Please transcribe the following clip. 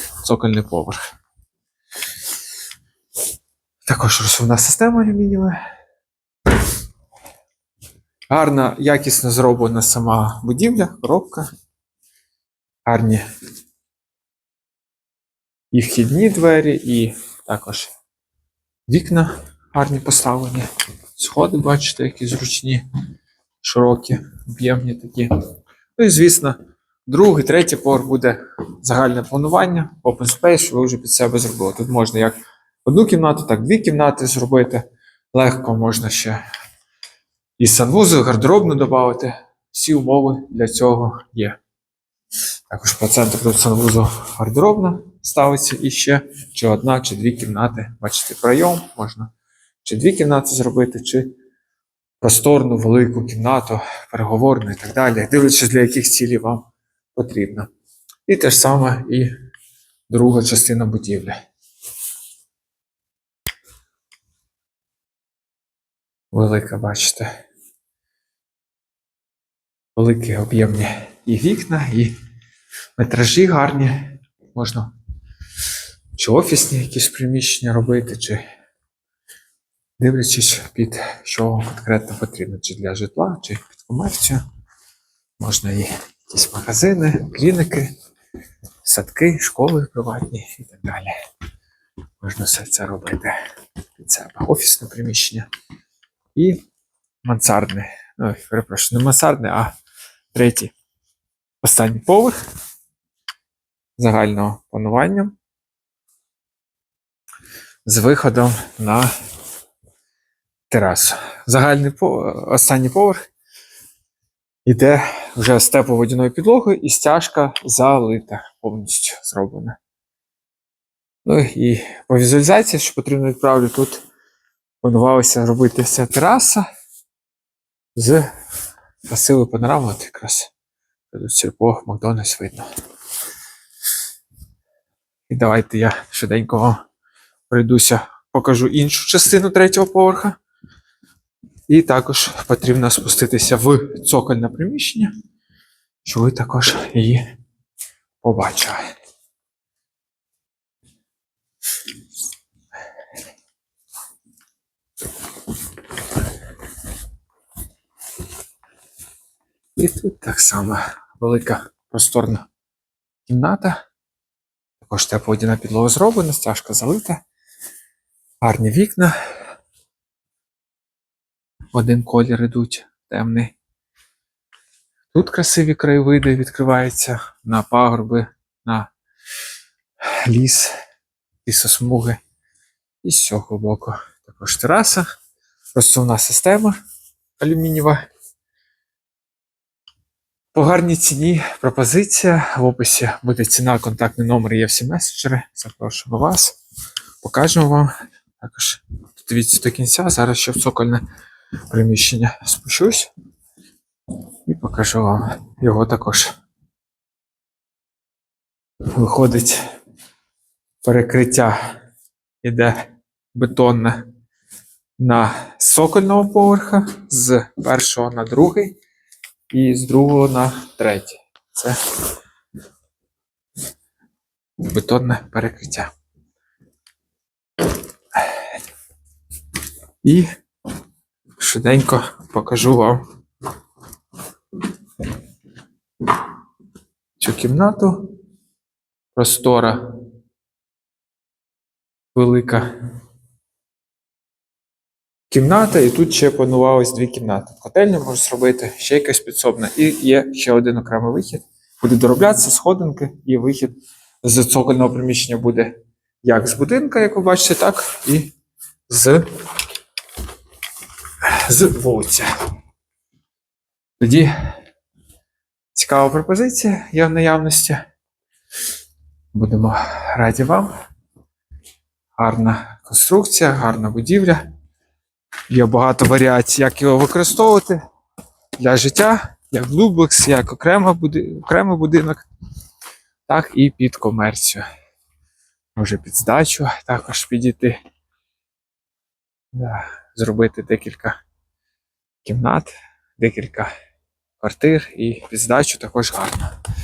цокольний поверх. Також розсувна система алюмінієва. Гарна, якісно зроблена сама будівля, коробка. Гарні і вхідні двері, і також вікна гарні поставлені. Сходи, бачите, які зручні, широкі, об'ємні такі. Ну і, звісно, другий, третій поверх буде загальне планування, open space, що ви вже під себе зробили. Тут можна як одну кімнату, так дві кімнати зробити. Легко можна ще і санвузол, гардеробну додати. Всі умови для цього є. Також по центру тут санвузол гардеробна ставиться і ще чи одна, чи дві кімнати. Бачите, прийом можна чи дві кімнати зробити, чи просторну велику кімнату, переговорну і так далі, дивлячись, для яких цілей вам потрібно. І те ж саме і друга частина будівлі. Велика, бачите. Великі об'ємні і вікна, і метражі гарні. Можна чи офісні якісь приміщення робити, чи дивлячись під що конкретно потрібно, чи для житла, чи під комерцію. Можна і якісь магазини, клініки, садки, школи приватні і так далі. Можна все це робити під себе. Офісне приміщення і мансардне. Ой, перепрошую, не мансардне, а третій. Останній поверх загального планування з виходом на терасу. Загальний останній поверх іде вже з тепловодяною підлогою і стяжка залита, повністю зроблена. Ну і по візуалізації, що потрібно відправлю, тут планувалося робити ця тераса з красивою панорамою. От якраз тут Сільпо, Макдональдс видно. І давайте я швиденько вам пройдуся, покажу іншу частину третього поверха. І також потрібно спуститися в цокольне приміщення, щоб ви також її побачили. І тут так само велика просторна кімната. Також тепловодяна підлога зроблена, стяжка залита. Гарні вікна. Один колір ідуть темний. Тут красиві краєвиди відкриваються на пагорби, на ліс, лісосмуги. І з цього боку також тераса. Розсувна система алюмінієва. По гарній ціні пропозиція. В описі буде ціна, контактний номер є всі меседжери. Запрошуємо вас. Покажемо вам. Також дивіться до кінця. Зараз ще в цокольне приміщення спущусь і покажу вам його також. Виходить перекриття іде бетонне на сокольного поверха з першого на другий і з другого на третій. Це бетонне перекриття. І швиденько покажу вам цю кімнату. Простора велика кімната, і тут ще планувалось дві кімнати. Котельню можу зробити, ще якась підсобна, і є ще один окремий вихід. Буде дороблятися сходинки, і вихід з цокольного приміщення буде як з будинка, як ви бачите, так і з, з вулиці. Тоді цікава пропозиція є в наявності. Будемо раді вам. Гарна конструкція, гарна будівля. Є багато варіацій, як його використовувати для життя, як дублекс, як окремий будинок, так і під комерцію. Може під здачу також підійти. Да. Зробити декілька кімнат, декілька квартир і під здачу також гарно.